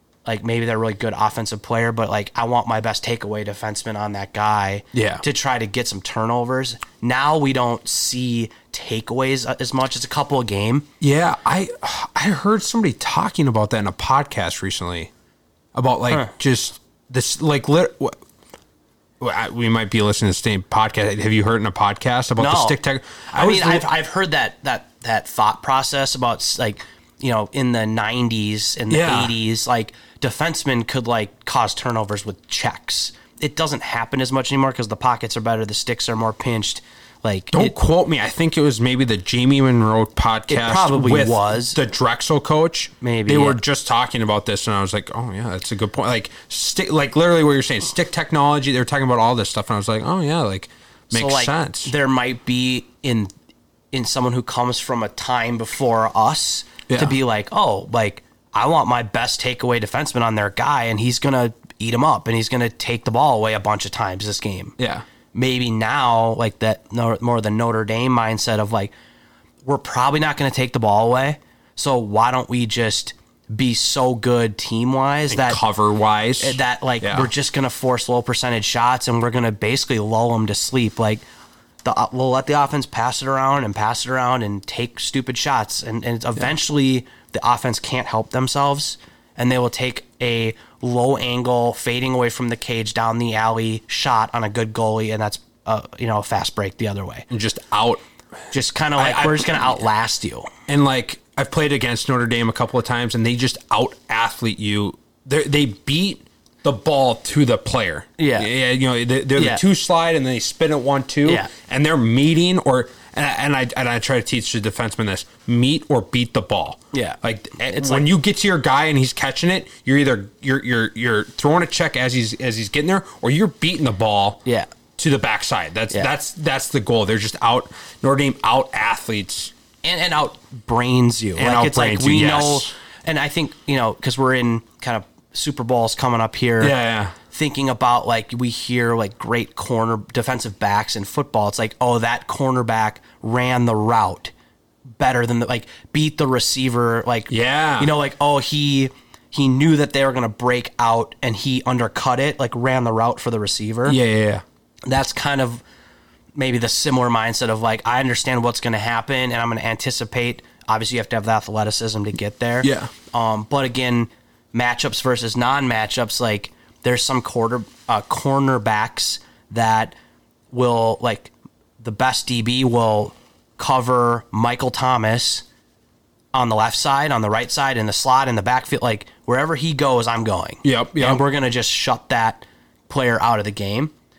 like maybe they're a really good offensive player, but like I want my best takeaway defenseman on that guy, Yeah. to try to get some turnovers. Now we don't see takeaways a- as much as a couple a game. Yeah, I I heard somebody talking about that in a podcast recently about like Huh. just this like lit, wh- wh- I- we might be listening to the same podcast. Have you heard in a podcast about the No. stick tech? I, was mean, li- I've, I've heard that that that thought process about s- like you know in the '90s and the Yeah. '80s, like defensemen could like cause turnovers with checks. It doesn't happen as much anymore because the pockets are better, the sticks are more pinched. Like don't it- quote me. I think it was maybe the Jamie Monroe podcast. probably with was. the Drexel coach. Maybe, they were yeah. just talking about this, and I was like, oh yeah, that's a good point. Like stick, like literally what you're saying, stick technology. They were talking about all this stuff, and I was like, oh yeah, like makes so, like, sense. There might be in in someone who comes from a time before us Yeah. to be like, oh, like I want my best takeaway defenseman on their guy, and he's gonna eat him up, and he's gonna take the ball away a bunch of times this game. yeah, Maybe now, like that, no- more the Notre Dame mindset of like, we're probably not going to take the ball away, so why don't we just be so good team wise that cover wise, uh, that like Yeah. we're just gonna force low percentage shots and we're gonna basically lull them to sleep. Like the uh, we'll let the offense pass it around and pass it around and take stupid shots, and and eventually the offense can't help themselves, and they will take a low angle fading away from the cage down the alley shot on a good goalie, and that's uh, you know a fast break the other way. and just out Just kind of like I- we're just gonna outlast you. and like I've played against Notre Dame a couple of times, and they just out athlete you. They they beat the ball to the player. Yeah. yeah. You know, they, they're Yeah. the two slide, and then they spin it one two. Yeah. and they're meeting or. And I, and I and I try to teach the defenseman this: meet or beat the ball. Yeah. like it's when you get to your guy and he's catching it, you're either you're you're you're throwing a check as he's as he's getting there, or you're beating the ball. Yeah. to the backside. That's Yeah. that's that's the goal. They're just out Notre Dame out athletes and, and out brains you. And like it's like outbrains you, we yes. know, and I think you know because we're in kind of Super Bowls coming up here. Yeah, yeah. Thinking about like we hear like great corner defensive backs in football. It's like oh that cornerback ran the route better than the like beat the receiver like Yeah. you know like oh he he knew that they were gonna break out and he undercut it like ran the route for the receiver Yeah, yeah, yeah. that's kind of maybe the similar mindset of like I understand what's going to happen and I'm going to anticipate. Obviously, you have to have the athleticism to get there. Yeah. Um, but again, matchups versus non-matchups, like there's some quarter uh, cornerbacks that will like the best DB will cover Michael Thomas on the left side, on the right side, in the slot, in the backfield, like wherever he goes, I'm going. Yep, yep. And we're gonna just shut that player out of the game